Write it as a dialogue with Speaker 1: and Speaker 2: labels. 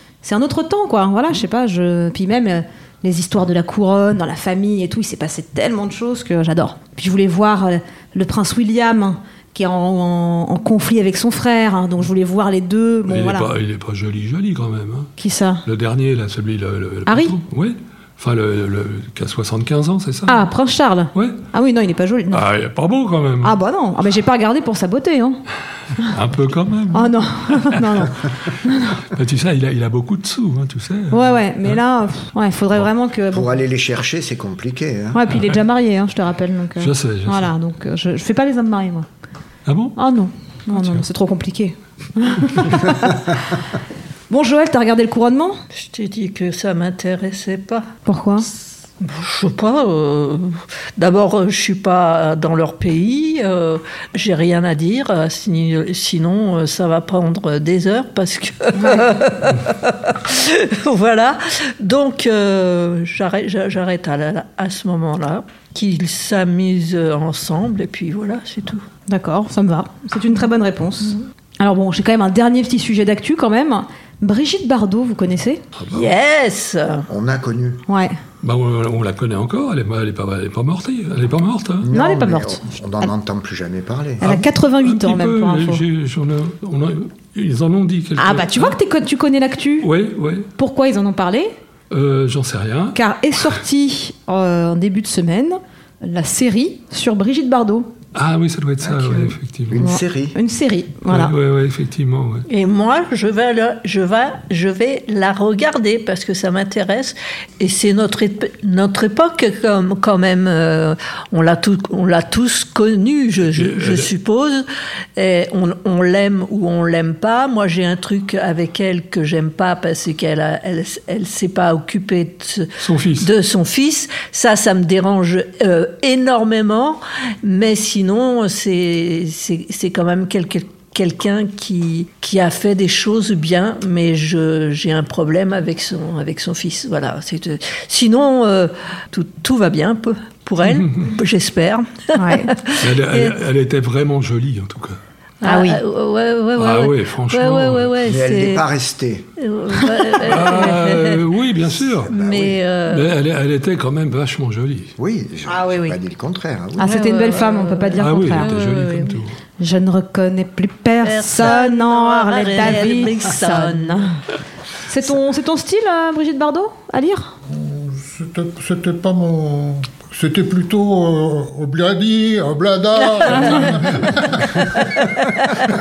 Speaker 1: c'est un autre temps quoi. Voilà, je sais pas, je puis même euh, les histoires de la couronne, dans la famille et tout, il s'est passé tellement de choses que j'adore. Puis je voulais voir euh, le prince William hein, qui est en, en- en conflit avec son frère, hein, donc je voulais voir les deux. Bon
Speaker 2: il,
Speaker 1: voilà.
Speaker 2: est pas, il est pas joli, joli quand même. hein.
Speaker 1: Qui ça
Speaker 2: Le dernier, là, celui, le. le- le
Speaker 1: Harry
Speaker 2: patron. Oui. Enfin, le, le- qui a 75 ans, c'est ça
Speaker 1: Ah, prince Charles.
Speaker 2: Ouais.
Speaker 1: Ah oui, non, il n'est pas joli. non. Ah.
Speaker 2: Ah, il est pas beau quand même.
Speaker 1: bah non, ah, mais j'ai pas regardé pour sa beauté. Hein.
Speaker 2: Un peu quand même.
Speaker 1: Ah non, non, non.
Speaker 2: Mais tu sais, il a, il a beaucoup de sous, hein, tu sais.
Speaker 1: Ouais, ouais, mais là, pff, ouais, il faudrait vraiment que. bon.
Speaker 3: Pour aller les chercher, c'est compliqué. hein.
Speaker 1: Ouais, puis il est déjà marié, hein, je te rappelle. Donc, euh,
Speaker 2: Je sais, je
Speaker 1: Voilà, donc euh, je, je fais pas les hommes mariés, moi.
Speaker 2: Ah bon
Speaker 1: Ah non, non, non, c'est trop compliqué. bon, Joël, t'as regardé le couronnement
Speaker 4: Je t'ai dit que ça m'intéressait pas.
Speaker 1: Pourquoi
Speaker 4: Je sais pas. euh, D'abord, euh, je suis pas dans leur pays. euh, J'ai rien à dire. euh, si- Sinon, euh, ça va prendre des heures parce que voilà. Donc, euh, j'arrête j'a- j'arrête à, la- à ce moment-là. Qu'ils s'amusent ensemble et puis voilà, c'est tout.
Speaker 1: D'accord, ça me va. C'est une très bonne réponse. Alors bon, j'ai quand même un dernier petit sujet d'actu quand même. Brigitte Bardot, vous connaissez
Speaker 4: Yes.
Speaker 3: On a connu.
Speaker 1: Ouais.
Speaker 2: Bah, on, on la connaît encore, elle est, pas- elle est pas, elle est pas morte. Elle est pas morte. hein.
Speaker 1: Non, elle est pas
Speaker 3: mais
Speaker 1: morte. Ah.
Speaker 3: On n'en entend plus jamais parler.
Speaker 1: Elle a
Speaker 2: Ah, Un
Speaker 1: 88
Speaker 2: petit
Speaker 1: ans même
Speaker 2: peu,
Speaker 1: pour info.
Speaker 2: j'ai- j'en ai- on a- ils en ont dit quelque
Speaker 1: Ah bah tu vois que t'es co- tu connais l'actu.
Speaker 2: Oui, oui.
Speaker 1: Pourquoi ils en ont parlé
Speaker 2: Euh, J'en sais rien.
Speaker 1: car est sortie euh, en début de semaine la série sur Brigitte Bardot.
Speaker 2: Ah oui, ça doit être ça,
Speaker 3: Ok.
Speaker 2: ouais, effectivement.
Speaker 3: Une
Speaker 2: Ouais,
Speaker 3: série.
Speaker 1: Une série, voilà.
Speaker 2: ouais, ouais, effectivement. ouais.
Speaker 4: Et moi, je vais, la, je, vais, je vais la regarder parce que ça m'intéresse. Et c'est notre, ép- notre époque, comme, quand même. euh, on l'a tout- on l'a tous connue, je, je- je
Speaker 2: Euh,
Speaker 4: suppose. Et on on l'aime ou on l'aime pas. Moi, j'ai un truc avec elle que j'aime pas parce qu'elle a- elle, elle s'est pas occupée de ce-
Speaker 2: Son fils.
Speaker 4: de son fils. Ça, ça me dérange euh, énormément, mais sinon, c'est c'est c'est quand même quelque- quelqu'un qui, qui a fait des choses bien, mais je- j'ai un problème avec son, avec son fils. Voilà. c'est, euh, Sinon, euh, tout, tout va bien peu- pour elle, j'espère.
Speaker 1: Ouais.
Speaker 2: Elle, elle- elle était vraiment jolie, en tout cas.
Speaker 1: Ah oui.
Speaker 4: ouais, ouais, ouais,
Speaker 2: Ah
Speaker 4: ouais.
Speaker 2: oui, franchement.
Speaker 4: Ouais, ouais, ouais, ouais,
Speaker 3: Mais elle n'est
Speaker 4: c'est-
Speaker 3: pas restée.
Speaker 4: Euh, ouais, ouais,
Speaker 2: Ah, euh, oui, bien sûr.
Speaker 3: Bah
Speaker 4: mais euh,
Speaker 2: Mais elle, elle était quand même vachement jolie.
Speaker 3: Oui, je
Speaker 4: Ah oui,
Speaker 3: j'ai
Speaker 4: oui.
Speaker 3: pas dit le contraire. hein, oui.
Speaker 1: Ah, c'était une belle femme, on peut pas dire
Speaker 2: Ah
Speaker 1: le
Speaker 2: oui,
Speaker 1: contraire.
Speaker 2: elle était jolie
Speaker 4: Ouais,
Speaker 2: comme
Speaker 4: ouais,
Speaker 2: tout.
Speaker 1: Je ne reconnais plus personne en Harley Davidson. C'est ton, c'est ton style, euh, Brigitte Bardot, à lire
Speaker 5: C'était c'était pas mon. C'était plutôt euh, Obladi, Oblada.